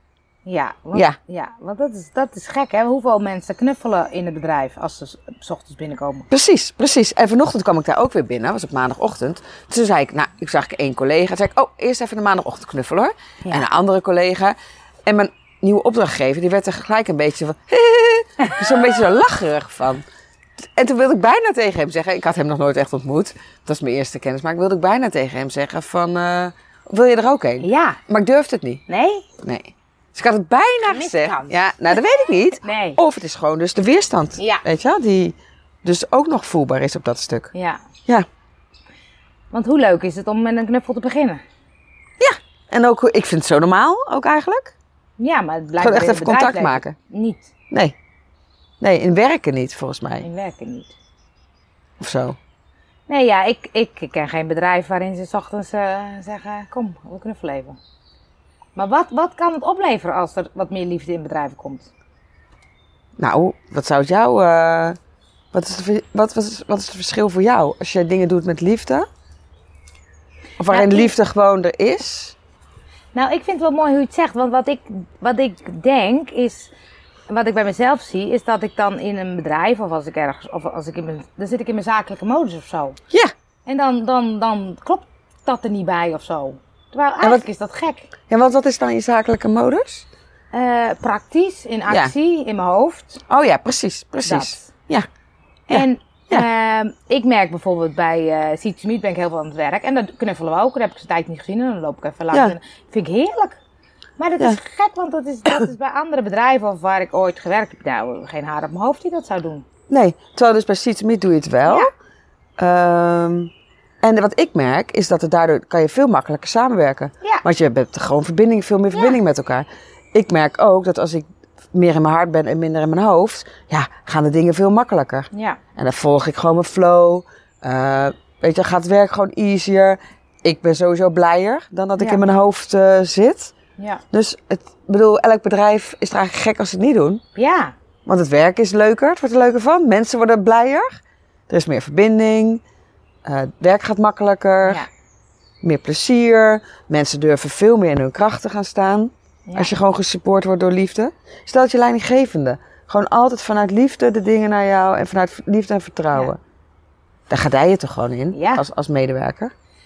Ja, want, ja. Ja. want dat is, dat is gek hè. Hoeveel mensen knuffelen in het bedrijf als ze s- s ochtends binnenkomen. precies, precies. En vanochtend kwam ik daar ook weer binnen, was op maandagochtend. Toen zei ik, nou, ik zag ik één collega. Toen zei ik, oh, eerst even de maandagochtend knuffel hoor. Ja. En een andere collega. En mijn nieuwe opdrachtgever, die werd er gelijk een beetje van, zo'n beetje zo lacherig van. En toen wilde ik bijna tegen hem zeggen, ik had hem nog nooit echt ontmoet. Dat was mijn eerste kennis, maar ik wilde ik bijna tegen hem zeggen van, eh, wil je er ook een? Ja. Maar ik durfde het niet. Nee? Nee. Dus ik had het bijna Gemiste gezegd. kans. Ja, nou, dat weet ik niet. Nee. Of het is gewoon dus de weerstand. Ja. Weet je wel? Die dus ook nog voelbaar is op dat stuk. Ja. Ja. Want hoe leuk is het om met een knuffel te beginnen? Ja. En ook, ik vind het zo normaal ook eigenlijk. Ja, maar het blijft Gewoon echt in het even contact bedrijfsleven maken. Niet. Nee. Nee, in werken niet volgens mij. In werken niet. Of zo. Nee, ja, ik, ik ken geen bedrijf waarin ze 's ochtends eh, zeggen: Kom, we knuffelen even. Maar wat, wat kan het opleveren als er wat meer liefde in bedrijven komt? Nou, wat zou het jou... eh, wat, is de ver- wat, wat, is, wat is het verschil voor jou als jij dingen doet met liefde? Of waarin ik- liefde gewoon er is? Nou, ik vind het wel mooi hoe je het zegt. Want wat ik, wat ik denk is. Wat ik bij mezelf zie, is dat ik dan in een bedrijf of als ik ergens. Of als ik in mijn, dan zit ik in mijn zakelijke modus of zo. Ja. En dan, dan, dan klopt dat er niet bij of zo. Terwijl eigenlijk is dat gek. Ja, want wat is dan je zakelijke modus? Eh, praktisch, in Ja. actie, in mijn hoofd. Oh ja, precies. Precies. Dat. Ja. Ja. En ehm, ik merk bijvoorbeeld bij eh Seed to Meet ben ik heel veel aan het werk. En dat knuffelen we ook. Dan heb ik ze een tijd niet gezien. En dan loop ik even langs. Ja. En vind ik heerlijk. Maar dat Ja. is gek, want dat is, dat is bij andere bedrijven of waar ik ooit gewerkt heb. Nou, geen haar op mijn hoofd die dat zou doen. Nee, terwijl dus bij Seeds Meet doe je het wel. Ja. Ehm, en wat ik merk is dat het daardoor kan je veel makkelijker samenwerken. Ja. Want je hebt gewoon verbinding, veel meer verbinding met elkaar. Ik merk ook dat als ik meer in mijn hart ben en minder in mijn hoofd, ja, gaan de dingen veel makkelijker. Ja. En dan volg ik gewoon mijn flow. Eh, weet je, dan gaat het werk gewoon easier. Ik ben sowieso blijer dan dat ik Ja. in mijn hoofd eh, zit. Ja. Dus het, ik bedoel, elk bedrijf is er eigenlijk gek als ze het niet doen. Ja. Want het werk is leuker, het wordt er leuker van. Mensen worden blijer. Er is meer verbinding. eh, het werk gaat makkelijker. Ja. Meer plezier. Mensen durven veel meer in hun kracht te gaan staan. Ja. Als je gewoon gesupport wordt door liefde. Stel dat je leidinggevende. Gewoon altijd vanuit liefde de dingen naar jou. En vanuit v- liefde en vertrouwen. Daar ga jij je toch gewoon in. Ja. Als, als medewerker.